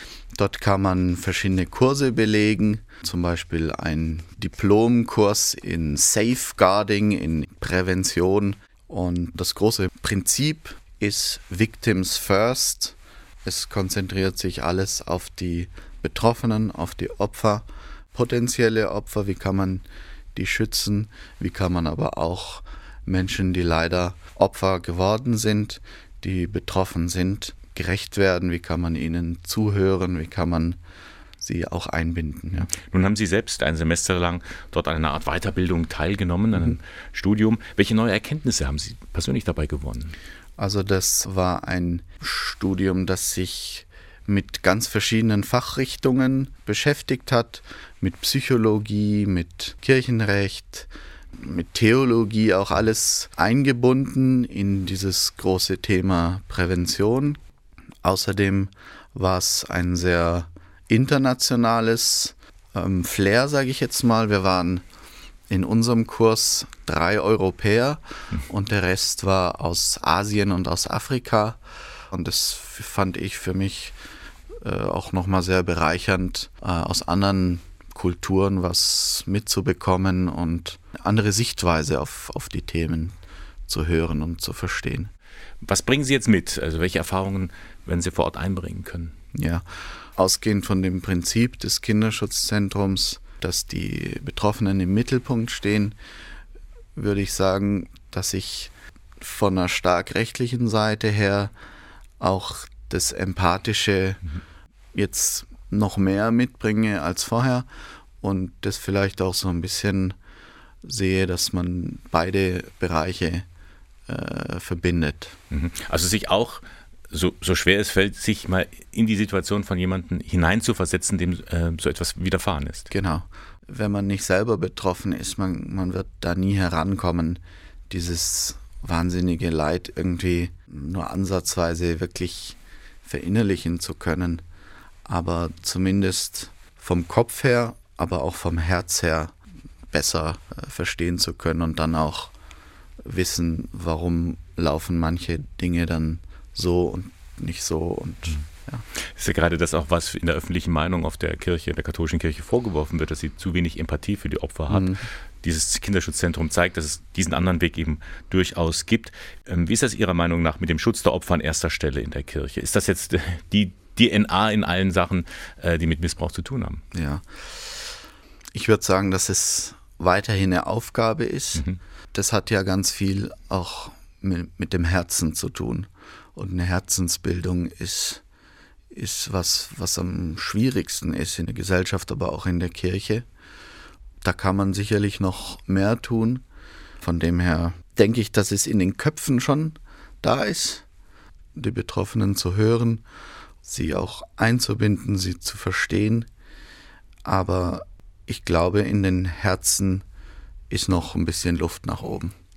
Dort kann man verschiedene Kurse belegen, zum Beispiel ein Diplomkurs in Safeguarding, in Prävention. Und das große Prinzip ist Victims First. Es konzentriert sich alles auf die Betroffenen, auf die Opfer, potenzielle Opfer. Wie kann man die schützen? Wie kann man aber auch Menschen, die leider Opfer geworden sind, die betroffen sind, gerecht werden? Wie kann man ihnen zuhören? Wie kann man sie auch einbinden. Ja. Nun haben Sie selbst ein Semester lang dort an einer Art Weiterbildung teilgenommen, an einem mhm. Studium. Welche neue Erkenntnisse haben Sie persönlich dabei gewonnen? Also das war ein Studium, das sich mit ganz verschiedenen Fachrichtungen beschäftigt hat, mit Psychologie, mit Kirchenrecht, mit Theologie, auch alles eingebunden in dieses große Thema Prävention. Außerdem war es ein sehr internationales ähm, Flair, sage ich jetzt mal. Wir waren in unserem Kurs drei Europäer und der Rest war aus Asien und aus Afrika. Und das fand ich für mich äh, auch nochmal sehr bereichernd, äh, aus anderen Kulturen was mitzubekommen und andere Sichtweise auf, auf die Themen zu hören und zu verstehen. Was bringen Sie jetzt mit? Also welche Erfahrungen werden Sie vor Ort einbringen können? Ja, ausgehend von dem Prinzip des Kinderschutzzentrums, dass die Betroffenen im Mittelpunkt stehen, würde ich sagen, dass ich von einer stark rechtlichen Seite her auch das Empathische mhm. jetzt noch mehr mitbringe als vorher und das vielleicht auch so ein bisschen sehe, dass man beide Bereiche äh, verbindet. Mhm. Also sich auch, so, so schwer es fällt, sich mal in die Situation von jemandem hineinzuversetzen, dem äh, so etwas widerfahren ist. Genau. Wenn man nicht selber betroffen ist, man, man wird da nie herankommen, dieses wahnsinnige Leid irgendwie nur ansatzweise wirklich verinnerlichen zu können. Aber zumindest vom Kopf her, aber auch vom Herz her besser äh, verstehen zu können und dann auch wissen, warum laufen manche Dinge dann so und nicht so und mhm. ja. ist ja gerade das auch, was in der öffentlichen Meinung auf der Kirche, der katholischen Kirche vorgeworfen wird, dass sie zu wenig Empathie für die Opfer hat. Mhm. Dieses Kinderschutzzentrum zeigt, dass es diesen anderen Weg eben durchaus gibt. Ähm, wie ist das Ihrer Meinung nach mit dem Schutz der Opfer an erster Stelle in der Kirche? Ist das jetzt die DNA in allen Sachen, äh, die mit Missbrauch zu tun haben? Ja. Ich würde sagen, dass es weiterhin eine Aufgabe ist. Mhm. Das hat ja ganz viel auch mit, mit, dem Herzen zu tun. Und eine Herzensbildung ist, ist was, was am schwierigsten ist in der Gesellschaft, aber auch in der Kirche. Da kann man sicherlich noch mehr tun. Von dem her denke ich, dass es in den Köpfen schon da ist, die Betroffenen zu hören, sie auch einzubinden, sie zu verstehen. Aber ich glaube, in den Herzen ist noch ein bisschen Luft nach oben.